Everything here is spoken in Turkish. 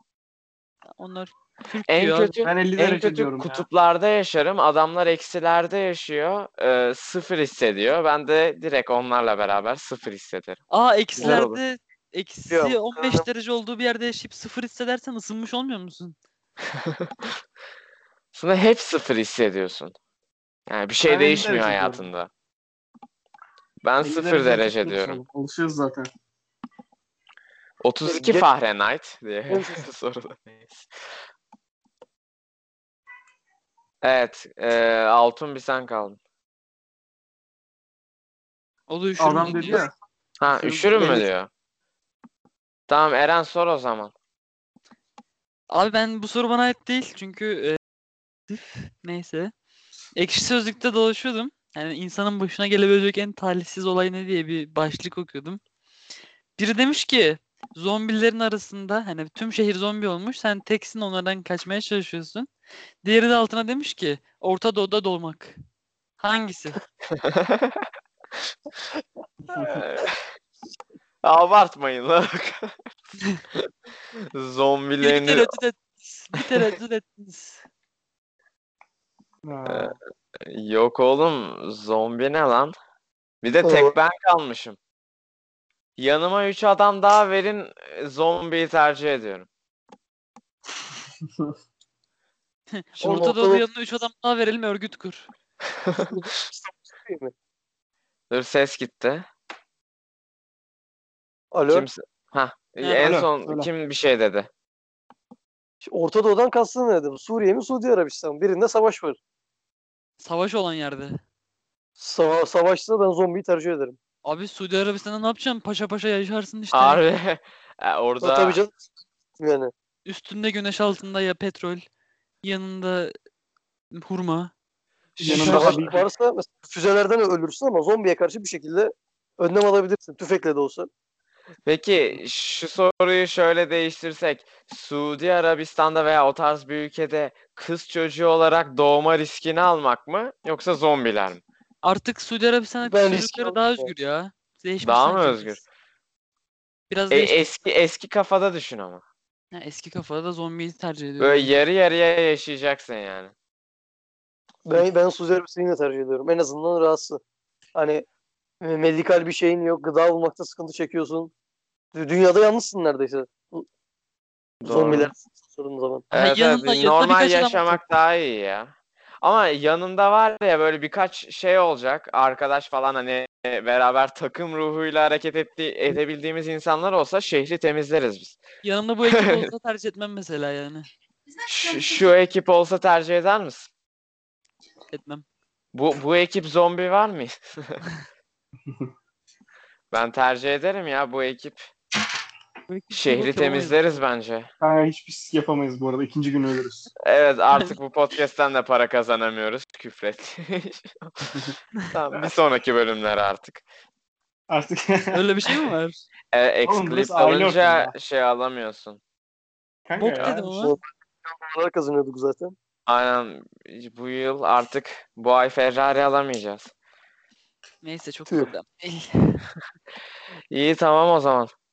Onlar Türk En diyor abi. kötü Ben 50 en derece kötü diyorum ya. kutuplarda yaşarım. Adamlar eksilerde yaşıyor. Ee, sıfır hissediyor. Ben de direkt onlarla beraber sıfır hissederim. Aa Güzel olur. eksilerde eksi Yok. 15 derece olduğu bir yerde yaşayıp sıfır hissedersen ısınmış olmuyor musun? Aslında hep sıfır hissediyorsun. Yani bir şey Ben elli değişmiyor derece diyorum. hayatında. Ben 50 sıfır dereceden derece tutmuyoruz diyorum. oğlum. Alışıyoruz zaten. 32 Ge- Fahrenheit diye Ge- soruluyuz. Evet, eee, altın bir sen kaldın. O da üşür Adam mü dedi diyor. ya. Ha, Üşürüm, üşürüm mü evet. diyor. Tamam Eren sor o zaman. Abi ben bu soru bana ait değil çünkü e, üf, neyse. Ekşi Sözlük'te dolaşıyordum. Yani insanın başına gelebilecek en talihsiz olay ne diye bir başlık okuyordum. Biri demiş ki zombilerin arasında hani tüm şehir zombi olmuş sen teksin onlardan kaçmaya çalışıyorsun. Diğeri de altına demiş ki Orta Doğu'da doğmak. Hangisi? Abartmayın lan. Bir Zombilerin tereddüt ettiniz. Bir tereddüt ettiniz. Ee, Ha. yok oğlum zombi ne lan? Bir de Oo. tek ben kalmışım. Yanıma 3 adam daha verin e, zombiyi tercih ediyorum. Şimdi Orta ortada- Doğu'da yanına 3 adam daha verelim örgüt kur. Dur ses gitti. Alo. Kimse... Ha, en alo, son söyle. kim bir şey dedi? Orta Doğu'dan kastın ne dedim? Suriye mi Suudi Arabistan mı? Birinde savaş var. Savaş olan yerde. Sa- savaşta ben zombiyi tercih ederim. Abi Suudi Arabistan'da ne yapacaksın? Paşa paşa yaşarsın işte. Harbi. E, Ya orada Tabii canım. Yani. Üstünde güneş altında ya petrol. Yanında hurma. Yanında savaş tabii ki. varsa mesela füzelerden ölürsün ama zombiye karşı bir şekilde önlem alabilirsin. Tüfekle de olsa. Peki şu soruyu şöyle değiştirsek. Suudi Arabistan'da veya o tarz bir ülkede kız çocuğu olarak doğma riskini almak mı yoksa zombiler mi? Artık Suudi Arabistan'da Ben kız risk çocukları daha almıyorum. özgür ya. Değişmiş Daha mı sanki özgür? biraz. Biraz E, değişti. eski eski kafada düşün ama. Ha, eski kafada da zombiyi tercih ediyor. Böyle yarı yarıya yaşayacaksın yani. Ben, ben Suudi Arabistan'ı yine tercih ediyorum. En azından rahatsız. Hani e, medikal bir şeyin yok. Gıda bulmakta sıkıntı çekiyorsun. Dü- Dünyada yalnızsın neredeyse. Doğru. Zombiler sorun zaman. Ha, Evet, yanında- evet, yanında normal birkaç adam yaşamak daha iyi ya. Ama yanında var ya böyle birkaç şey olacak. Arkadaş falan hani beraber takım ruhuyla hareket etti, edebildiğimiz insanlar olsa şehri temizleriz biz. Yanımda bu ekip olsa tercih etmem mesela yani. Şu, şu ekip olsa tercih eder misin? Etmem. Bu bu ekip zombi var mı? Ben tercih ederim ya bu ekip. Bu ekip Şehri yapamayız. temizleriz bence. Ha, hiçbir şey yapamayız bu arada. İkinci gün ölürüz. Evet artık bu podcast'ten de para kazanamıyoruz. Küfret. Tamam, bir sonraki bölümler artık. Artık Öyle bir şey mi var? E, Oğlum, burası Exclip aile alınca ortamı. şey alamıyorsun. kanka Bok ya. dedi ama. Zor- Paralar kazanıyorduk zaten. Aynen bu yıl artık bu ay Ferrari alamayacağız. Neyse çok Tüh. problem değil. İyi tamam o zaman.